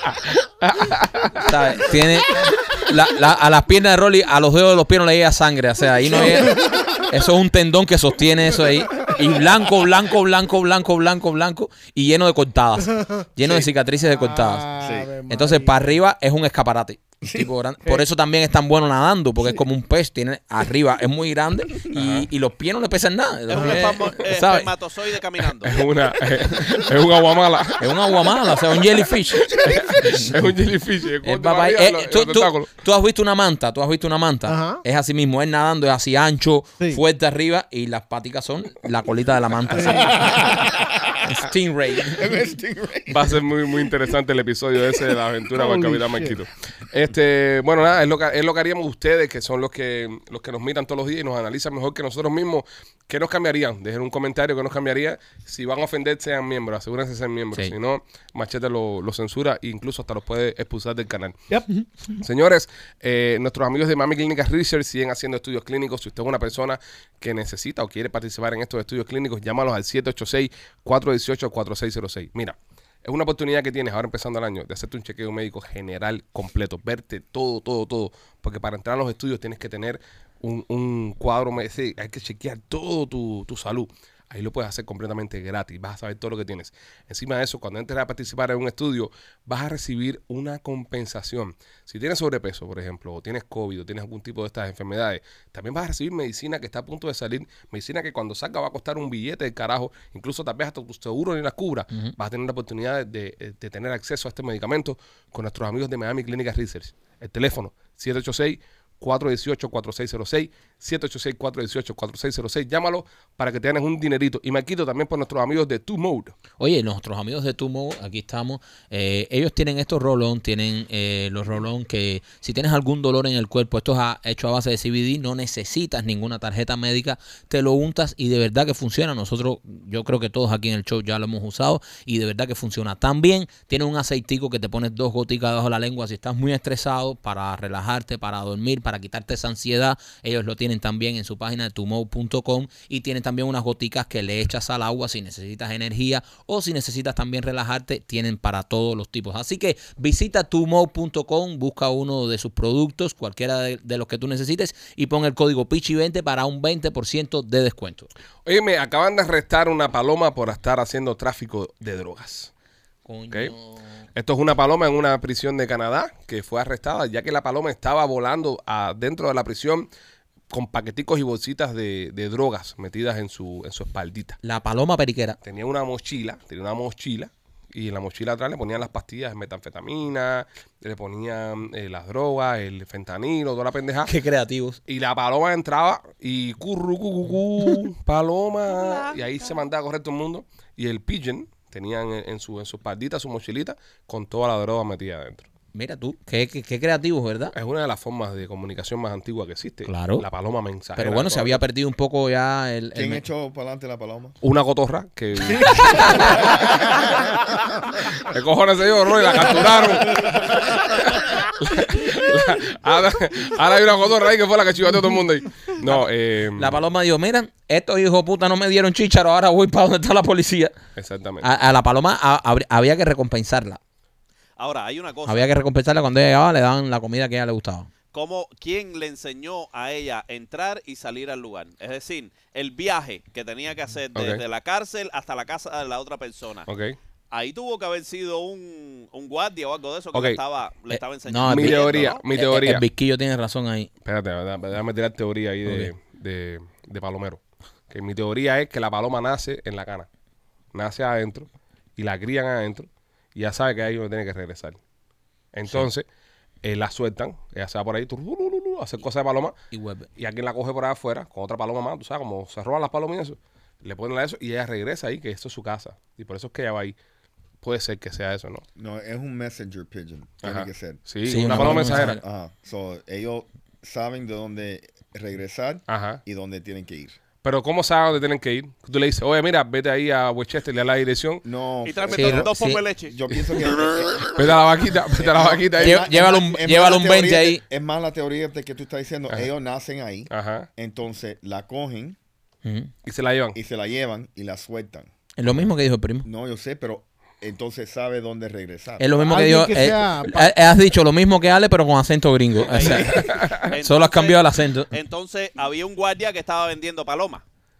¿Sabes? Tiene la- la- a las piernas de Rolly, a los dedos de los pies no le llega sangre. O sea, ahí no llega. Eso es un tendón que sostiene eso ahí. Y blanco, blanco, blanco, blanco, blanco, blanco. Y lleno de cortadas. Lleno de cicatrices de cortadas. Ah, Sí. Entonces, para arriba es un escaparate. tipo grande. Por eso también es tan bueno nadando, porque es como un pez. Tiene arriba, es muy grande y, y los pies no le pesan nada. Es un Eh, espasmo- eh, ¿sabes? espermatozoide caminando. Es una, es, es un aguamala. Es una guamala, o sea, un jellyfish. es un jellyfish. Es Es corto para papá- arriba, eh, lo- los tú, tú- tentáculos. tú has visto una manta, tú has visto una manta. Ajá. Es así mismo, es nadando, es así ancho, Sí. fuerte arriba y las paticas son la colita de la manta. así. Stingray. Es un stingray. Va a ser muy, muy interesante el episodio ese de la aventura con el Holy Capitán shit. Marquito. Este, bueno, nada, es lo, que, es lo que haríamos ustedes, que son los que, los que nos miran todos los días y nos analizan mejor que nosotros mismos. ¿Qué nos cambiarían? Dejen un comentario que nos cambiaría. Si van a ofender, sean miembros, asegúrense de ser miembros. Sí. Si no, Machete lo, lo censura e incluso hasta los puede expulsar del canal. Yep. Señores, eh, nuestros amigos de Mami Clínicas Research siguen haciendo estudios clínicos. Si usted es una persona que necesita o quiere participar en estos estudios clínicos, llámalos al 786-418-4606. Mira, es una oportunidad que tienes ahora empezando el año de hacerte un chequeo médico general completo, verte todo, todo, todo. Porque para entrar a los estudios tienes que tener un, un cuadro, me- sí, hay que chequear todo tu, tu salud. Ahí lo puedes hacer completamente gratis. Vas a saber todo lo que tienes. Encima de eso, cuando entres a participar en un estudio, vas a recibir una compensación. Si tienes sobrepeso, por ejemplo, o tienes COVID, o tienes algún tipo de estas enfermedades, también vas a recibir medicina que está a punto de salir. Medicina que cuando salga va a costar un billete de carajo. Incluso tal vez hasta tu seguro ni las cubra. Vas a tener la oportunidad de, de- de tener acceso a este medicamento con nuestros amigos de Miami Clinic Research. El teléfono 786 418-4606, 786-418-4606. Llámalo para que te ganes un dinerito. Y me quito también por nuestros amigos de Two Mode. Oye, nuestros amigos de Tumo, aquí estamos. eh, ellos tienen estos rolón, tienen eh, los rolón que si tienes algún dolor en el cuerpo, esto es a- hecho a base de CBD, no necesitas ninguna tarjeta médica, te lo untas y de verdad que funciona. Nosotros, yo creo que todos aquí en el show ya lo hemos usado y de verdad que funciona. También tiene un aceitico que te pones dos goticas debajo de la lengua si estás muy estresado para relajarte, para dormir, para quitarte esa ansiedad. Ellos lo tienen también en su página de tumo.com y tienen también unas goticas que le echas al agua si necesitas energía o si necesitas también relajarte, tienen para todos los tipos. Así que visita tumo.com, busca uno de sus productos, cualquiera de, de los que tú necesites y pon el código PICHI20 para un 20% de descuento. Oye, me acaban de arrestar una paloma por estar haciendo tráfico de drogas. Coño. ¿ok? Esto es una paloma en una prisión de Canadá que fue arrestada ya que la paloma estaba volando a- dentro de la prisión con paqueticos y bolsitas de, de drogas metidas en su, en su espaldita. La paloma periquera. Tenía una mochila, tenía una mochila y en la mochila atrás le ponían las pastillas de metanfetamina, le ponían eh, las drogas, el fentanilo, toda la pendeja. Qué creativos. Y la paloma entraba y curru, cu, cu, cu, paloma. y ahí se mandaba a correr todo el mundo. Y el pigeon tenían en, en su, en su espaldita, su mochilita, con toda la droga metida adentro. Mira tú, qué, qué, qué creativos, ¿verdad? Es una de las formas de comunicación más antigua que existe. Claro. La paloma mensajera. Pero bueno, se había perdido un poco ya el... el ¿Quién me- echó para adelante la paloma? Una cotorra que... ¿Qué cojones se dio, Roy? La capturaron. La- la- ahora, ahora hay una cotorra ahí que fue la que chivateó a todo el mundo ahí. No, eh, La paloma dijo, mira, estos hijos de puta no me dieron chícharo, ahora voy para donde está la policía. Exactamente. A, a la paloma a- habr- había que recompensarla. Ahora, hay una cosa. Había que recompensarla cuando ella llegaba, le daban la comida que a ella le gustaba. ¿Cómo, ¿Quién le enseñó a ella entrar y salir al lugar? Es decir, el viaje que tenía que hacer desde Ok. la cárcel hasta la casa de la otra persona. Ok. Ahí tuvo que haber sido un, un guardia o algo de eso que Ok. le, estaba, Eh, le estaba no, Eh, enseñando. Mi Viendo, teoría, mi teoría. El, el Vizquillo tiene razón ahí. Espérate, déjame- déjame tirar teoría ahí de, de- de Palomero. Que mi teoría es que la paloma nace en la cana. Nace adentro y la crían adentro y ya sabe que ahí uno tiene que regresar. Entonces, eh, la sueltan, ella se va por ahí, tururururu, a hacer cosas de paloma Y vuelve. y alguien la coge por ahí afuera con otra paloma más, tú sabes, como se roban las palomas y eso. Le ponen la eso y ella regresa ahí, que eso es su casa. Y por eso es que ella va ahí. Puede ser que sea eso, ¿no? No, es un messenger pigeon. Ajá. Tiene que ser. Sí, Sí, una, una paloma paloma mensajera. mensajera. Ajá. So, ellos saben de dónde regresar Ah. Ajá. y dónde tienen que ir. Pero ¿cómo sabe dónde tienen que ir? Tú le dices, oye, mira, vete ahí a Westchester, le das la dirección, No, Y tráeme Sí, dos- ro- dos sí. pommes de leche. yo pienso que... es- vete a la vaquita, vete a la vaquita ahí. Lleva- es llévalo más- un- es más llévalo la un teoría 20 ahí. de- Es más la teoría de que tú estás diciendo. Ellos nacen ahí, Ajá. entonces la cogen Ujú. Y se la llevan. y se la llevan y la sueltan. Es lo mismo que dijo el primo. No, yo sé, pero entonces sabe dónde regresar. Es lo mismo que Alguien dijo. que eh, sea eh, has dicho lo mismo que Ale, pero con acento gringo. O sea, Entonces- solo has cambiado el acento. Eh, Entonces, había un guardia que estaba vendiendo paloma.